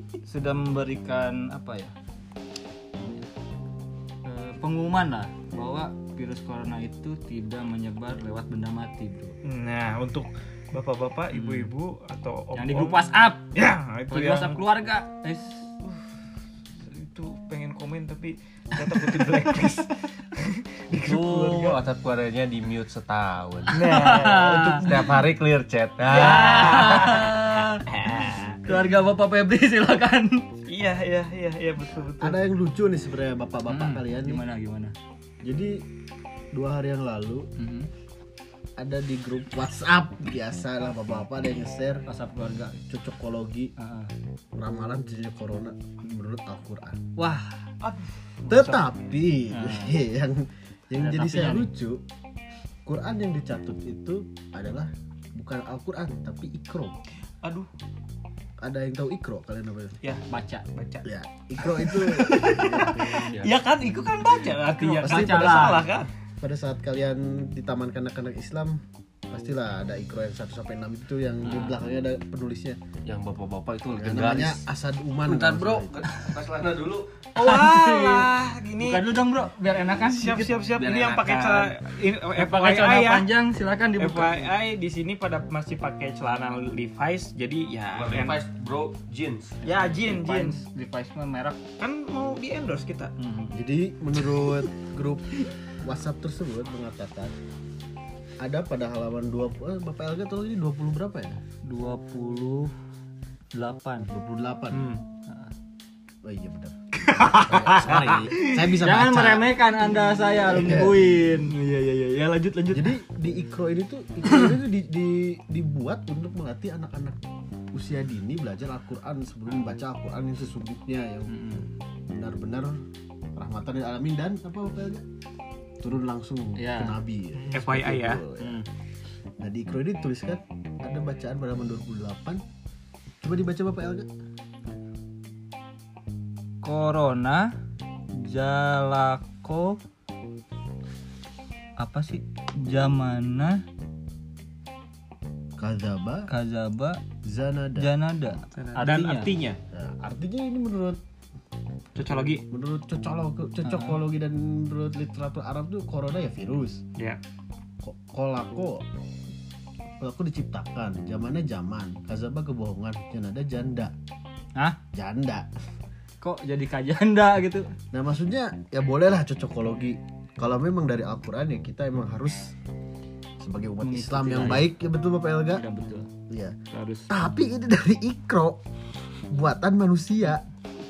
sudah memberikan apa ya? eh, pengumuman lah bahwa virus corona itu tidak menyebar lewat benda mati, Bro. Nah, untuk bapak-bapak, ibu-ibu atau om-om Hmm. Yang di grup WhatsApp, Ya, itu grup yang WhatsApp keluarga. Eh, itu pengen komen tapi saya takut di blacklist di grup Oh. Tuh, keluarga. WhatsApp Oh, keluarganya di mute setahun. Nah, Setiap hari clear chat. Ah. Iya. keluarga Bapak Febri silakan. iya iya iya iya betul betul. Ada yang lucu nih sebenarnya bapak-bapak kalian nih. Hmm, gimana gimana? Jadi dua hari yang lalu Mhm. ada di grup WhatsApp biasa lah bapak-bapak ada yang nge-share WhatsApp keluarga. cocokologi Ah, ah. ramalan jadinya corona menurut Al-Qur'an. Wah, Hmm. Aduh, Tetapi yang Ada yang jadi saya tapinya nih. lucu Quran yang dicatut itu adalah bukan Al-Qur'an tapi Iqra. aduh Ada yang tahu Iqra kalian apa? Iya. baca. baca. Ya, Iqra itu Ya kan, itu kan baca artinya kan Pasti tidak Iya, baca lah. salah kan. pada saat kalian di taman kanak-kanak Islam pastilah ada Iqra yang 1 sampai 6 itu yang di belakangnya ada penulisnya. Yang bapak-bapak itu Ya, namanya Asad Uman. Bentar bro, kalau nggak salah itu. pas lana dulu. Oh, Walah, gini. Buka dulu dong, Bro, biar enakan. Siap siap siap Biar ini yang enakan. pakai celana ini, Eh, Pakai FYI celana ya. panjang silakan dibuka. FYI di sini pada masih pakai celana Levi's jadi ya en- bro jeans. ya jeans jeans Jeans, device mah merek. Mm-hmm. kan mau di endorse kita Jadi menurut grup WhatsApp tersebut mengatakan ada pada halaman 20 eh, Bapak Elga tahu ini 20 berapa ya? 28. 28. Hmm. Oh iya benar. Sorry, saya bisa Jangan baca. meremehkan Anda saya alumni UIN. Iya iya iya, ya lanjut lanjut. Jadi di Ikro ini tuh Ikro ini tuh di- di- dibuat untuk melatih anak-anak usia dini belajar Al-Qur'an sebelum membaca Al-Qur'an yang sesungguhnya yang benar-benar rahmatan lil alamin dan apa Bapak Elga? Turun langsung Iya. ke nabi. ya. FYI ya. Betul, Hmm. Nah di Ikro ini dituliskan ada bacaan pada halaman 28 Coba dibaca Bapak Elga Corona Jalako apa sih Jamana Kazaba Kazaba Zanada Janada Dan Artinya? artinya nah, Artinya ini menurut cocologi menurut cocokologi, cocokologi dan menurut literatur Arab tuh Corona ya virus ya Ko- Kolako Kolako diciptakan Zamannya zaman Kazaba kebohongan Janada janda Hah? Janda kok jadi kajanda gitu Nah maksudnya ya bolehlah cocokologi Kalau memang dari Al-Quran ya kita emang harus Sebagai umat Mengikuti Islam yang lah ya. baik Ya betul Bapak Elga udah betul Iya harus Tapi ini dari ikro buatan manusia.